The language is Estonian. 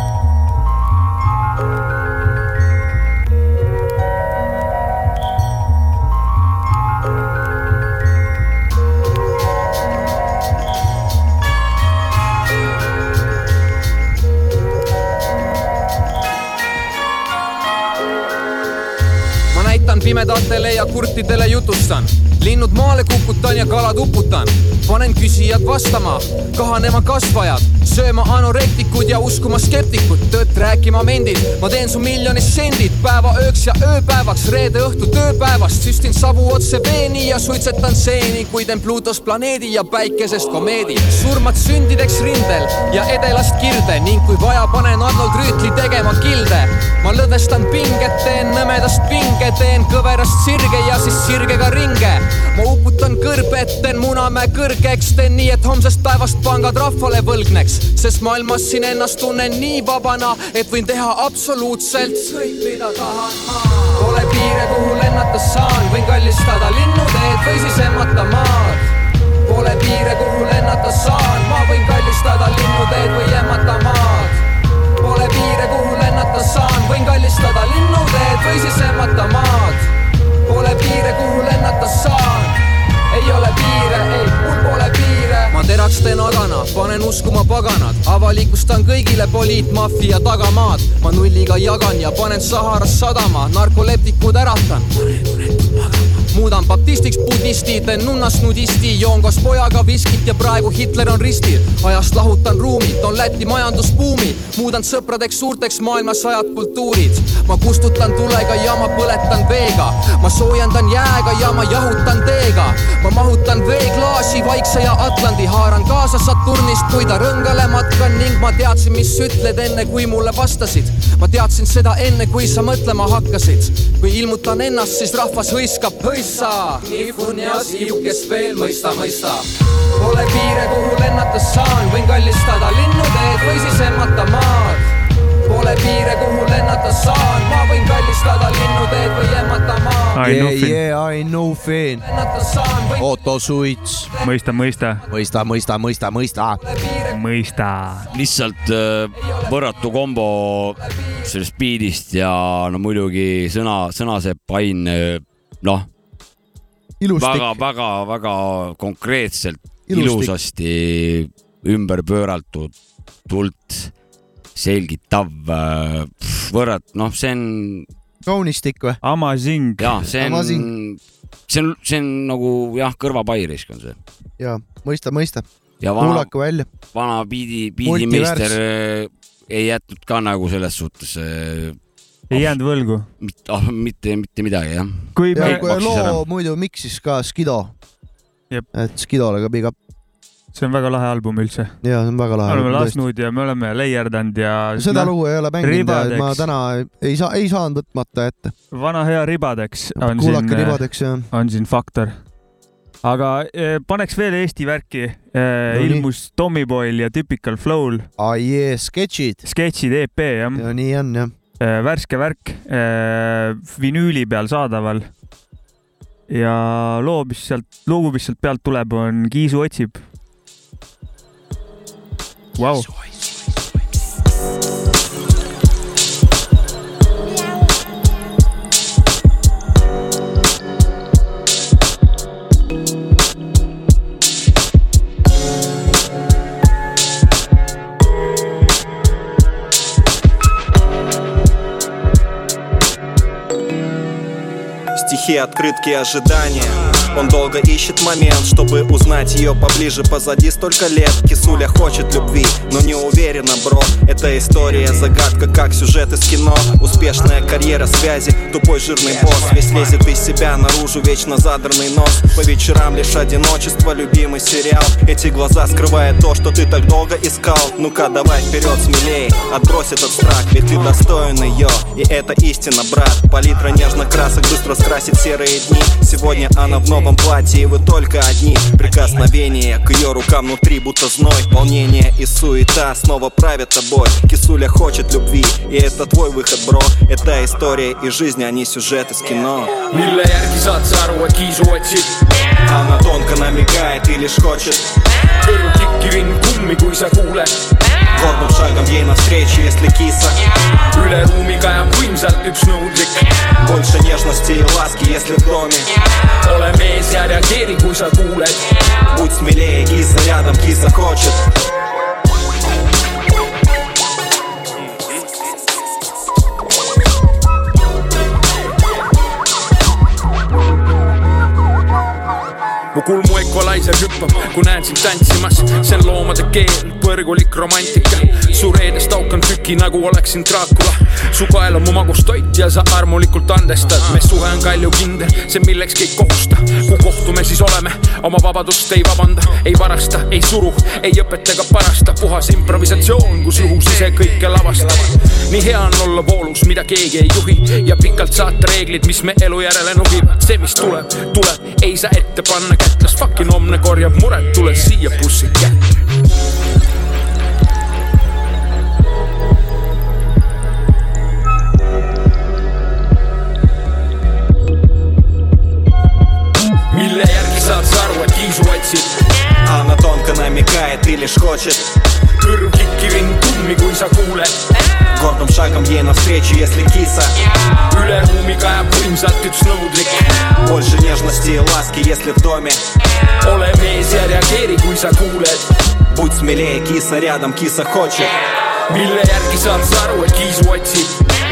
pimedatele ja kurtidele jutustan. linnud maale kukutan ja kalad uputan. Panen küsijad vastama, kahanema kasvajad, sööma anorektikud ja uskuma skeptikud, tõtt rääkima mendid. ma teen su miljonist sendid päeva ööks ja ööpäevaks, reede õhtu tööpäevast, süstin savu otse veeni ja suitsetan seeni, kui teen Pluutost planeedi ja päikesest komeedi. surmad sündideks rindel ja edelast kirde ning kui vaja, panen Arnold Rüütli tegema kilde. ma lõdvestan pinget, teen nõmedast pinge, teen kõverast sirge ja siis sirgega ringe. ma uputan kõrbet, teen Munamäe kõrgeks, teen nii, et homsest päevast pangad rahvale võlgneks, sest maailmas siin ennast tunnen nii vabana, et võin teha absoluutselt kõik, mida tahan. Pole piire, kuhu lennata saan, võin kallistada linnuteed või siis emmata maad. Pole piire, kuhu lennata saan, ma võin kallistada linnuteed või emmata maad. Pole piire, kuhu lennata saan, võin kallistada linnuteed või siis emmata maad. Pole piire, kuhu lennata saan, ei ole piire, ei, mul pole piire. ma teraks teen adana, panen uskuma paganad, avalikustan kõigile poliitmaffia tagamaad. ma nulliga jagan ja panen Saharas sadama, narkoleptikud äratan muudan baptistiks budisti, teen nunnast nudisti, joon koos pojaga viskit ja praegu Hitler on ristil. ajast lahutan ruumi, toon Läti majandusbuumi, muudan sõpradeks suurteks maailma sajad kultuurid. ma kustutan tulega ja ma põletan veega, ma soojendan jääga ja ma jahutan teega. ma mahutan veeklaasi Vaikse ja Atlandi, haaran kaasa Saturnist, kui ta rõngale matkan ning ma teadsin, mis ütled enne, kui mulle vastasid. ma teadsin seda enne, kui sa mõtlema hakkasid. kui ilmutan ennast, siis rahvas hõiskab hõissa. nihun ja siib, kes veel mõista, mõista. Pole piire, kuhu lennata saan, võin kallistada linnuteed või siis emmata maad. Pole piire, kuhu lennata saan, ma võin kallistada linnuteed või emmata maad. Yeah, yeah, I know võin Otto Suits. mõista, mõista, mõista, mõista, mõista, mõista. mõista. lihtsalt äh, võrratu kombo sellest beat'ist ja no muidugi sõna, sõnasepp Ain, noh, ilustik. Väga-väga-väga konkreetselt, Ilustik. ilusasti ümber pööratud, tult selgitav, võrrat, noh, see on kaunistik või? Amazing. jah, see on see on, see on nagu jah, kõrvapairisk on see jaa, mõista, mõista. ja kuulake välja. vana biidi, biidimeister äh, ei jätnud ka nagu selles suhtes äh, ei jäänud võlgu. mit- ah, mitte, mitte midagi jah. kui ja me, kui maksis ära. loo muidu miksis ka Skido. Jep. et Skidole ka big up see on väga lahe album üldse. ja see on väga me lahe. oleme lasknud ja me oleme layerdanud ja seda noh, lugu ei ole mänginud ja ma täna ei saa, ei saanud võtmata ette. vana hea ribadeks on kuulake siin, ribadeks ja on siin faktor. aga eh, paneks veel Eesti värki eh,. No ilmus Tommyboy'l ja Typical Flow'l ah, jee, sketšid. sketšid EP jah, ja nii on jah. Värske värk, vinüüli peal saadaval. ja loo, mis sealt, lugu, mis sealt pealt tuleb, on Kiisu otsib. Vau, Стихи, открытки, ожидания Он долго ищет момент, чтобы узнать ее поближе. Позади столько лет, кисуля хочет любви Но не уверена, бро, это история Загадка, как сюжет из кино. Успешная карьера, связи, тупой жирный босс. Весь лезет из себя наружу, вечно задранный нос. По вечерам лишь одиночество, любимый сериал. Эти глаза скрывают то, что ты так долго искал. Ну-ка, давай вперед смелей, отбрось этот страх Ведь ты достоин ее, и это истина, брат. Палитра нежных красок быстро скрасит серые дни. Сегодня она в новом платье, и вы только одни. Прикосновение к ее рукам внутри будто зной. Волнение и суета снова правят тобой. Кисуля хочет любви, и это твой выход, бро. Это история и жизнь, а не сюжет из кино? Она тонко намекает и лишь хочет kivin kummi, kui sa kuuled. Kordub шагом ей навстречу, если киса Üle ruumi kajab võimsalt üks nõudlik. Больше нежности и ласки, если в доме ole mees ja reageeri, kui sa kuuled. Будь смелее, киса рядом, киса хочет equalizer hüppab, kui näen sind tantsimas, see on loomade keel, põrgulik romantika. su reedest aukan tüki nagu oleksin Dracula. Su kael on mu magustoit ja sa armulikult andestad, me suhe on kaljukindel, see millekski ei kohusta. kui kohtume, siis oleme, oma vabadust ei vabanda, ei varasta, ei suru, ei õpeta ega parasta, puhas improvisatsioon, kus juhus ise kõike lavastavad. nii hea on olla voolus, mida keegi ei juhi ja pikalt saata reeglid, mis me elu järele nugivad. see, mis tuleb, tuleb, ei saa ette panna kätt, las fucking homne korjab muret, tule siia pussike. mille Она тонко намекает, ты лишь хочешь kõrv kikirin kummi, kui sa kuuled. Гордым шагом ей навстречу, если киса. Üle ruumi kajab võimsalt üks nõudlik. Больше нежности и ласки, если в доме. Ole mees ja reageeri, kui sa kuuled, Будь смелее, киса рядом, киса хочет. Mille järgi saad sa aru, et kiisu тонко